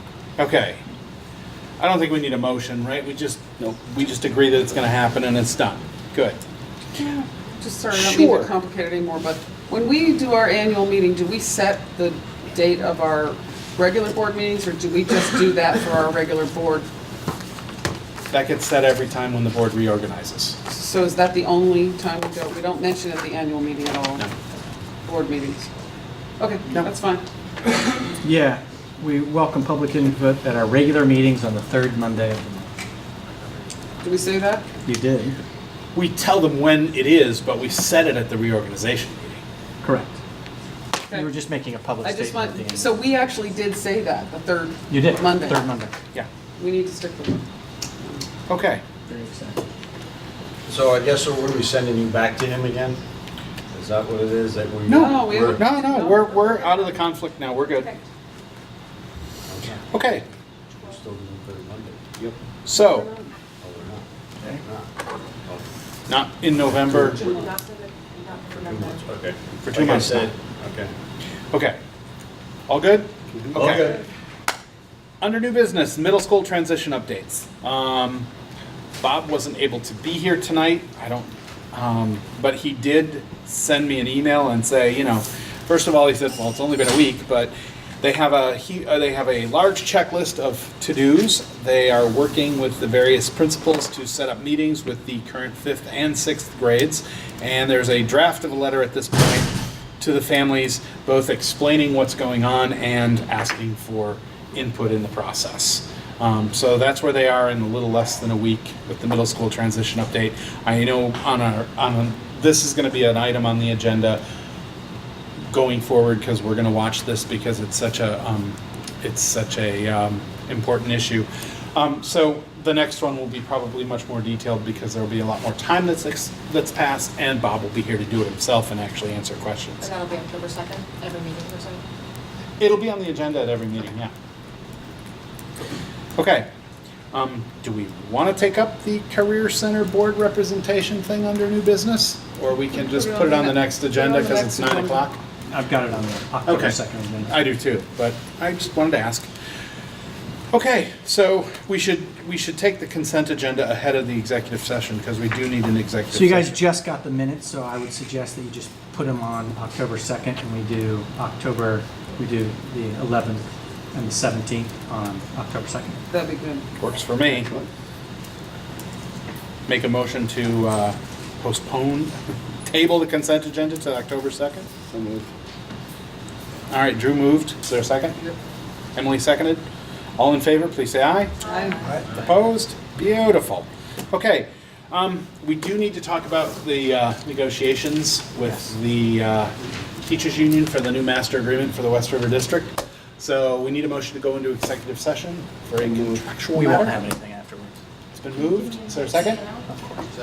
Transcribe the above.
Okay. I don't think we need a motion, right? We just, Nope. we just agree that it's gonna happen and it's done. Good. Just sorry, I don't mean Sure. to complicate it anymore, but when we do our annual meeting, do we set the date of our regular board meetings, or do we just do that for our regular board? That gets said every time when the board reorganizes. So is that the only time we do it? We don't mention it at the annual meeting at all, No. board meetings? Okay, No. that's fine. Yeah, we welcome public input at our regular meetings on the third Monday of the month. Do we say that? You did? We tell them when it is, but we set it at the reorganization meeting. Correct. Okay. You were just making a public I just want, statement at the end. so we actually did say that, the third Monday. You did, third Monday. Yeah. We need to stick with it. Okay. Very exciting. So I guess what are we sending you back to him again? Is that what it is that we? No. No, we we're- haven't- No, no, we're, we're out of the conflict now. We're good. Okay. Okay. Okay, We're still doing third Monday. Yep. so, Oh, we're not. Okay. We're not. Oh, not in November. Two months, okay. For two Like I months. said, Okay. Okay. All good? Okay. Under new business, middle school transition updates. Um, Bob wasn't able to be here tonight. I don't, um, but he did send me an email and say, you know, first of all, he said, well, it's only been a week, but they have a he, uh, they have a large checklist of to-dos. They are working with the various principals to set up meetings with the current fifth and sixth grades, and there's a draft of a letter at this point to the families, both explaining what's going on and asking for input in the process. Um, so that's where they are in a little less than a week with the middle school transition update. I know on our on a, this is going to be an item on the agenda going forward because we're going to watch this because it's such a um, it's such a um, important issue. Um, so the next one will be probably much more detailed because there will be a lot more time that's ex- that's passed, and Bob will be here to do it himself and actually answer And questions. that'll be October 2nd, every meeting or something? It'll be on the agenda at every meeting. Yeah. Okay. Um, do we want to take up the career center board representation thing under new business, or we can just put it on the next agenda because it's nine o'clock? I've got it on the October 2nd agenda. I do too, but I just wanted to ask. Okay, so we should, we should take the consent agenda ahead of the executive session because we do need an executive. So you guys session. just got the minutes, so I would suggest that you just put them on October 2nd, and we do October, we do the 11th and the 17th on October 2nd. That'd be good. Works for me. Make a motion to uh, postpone, table the consent agenda to October 2nd. So moved. All right, Drew moved. Is there a second? Emily seconded. All in favor, please say aye. I- Opposed? Beautiful. Okay, um, we do need to talk about the uh, negotiations with the uh, teachers union for the new master agreement for the West River District. So we need a motion to go into executive session for a contractual We won't have matter. anything afterwards. It's been moved. Is there a second?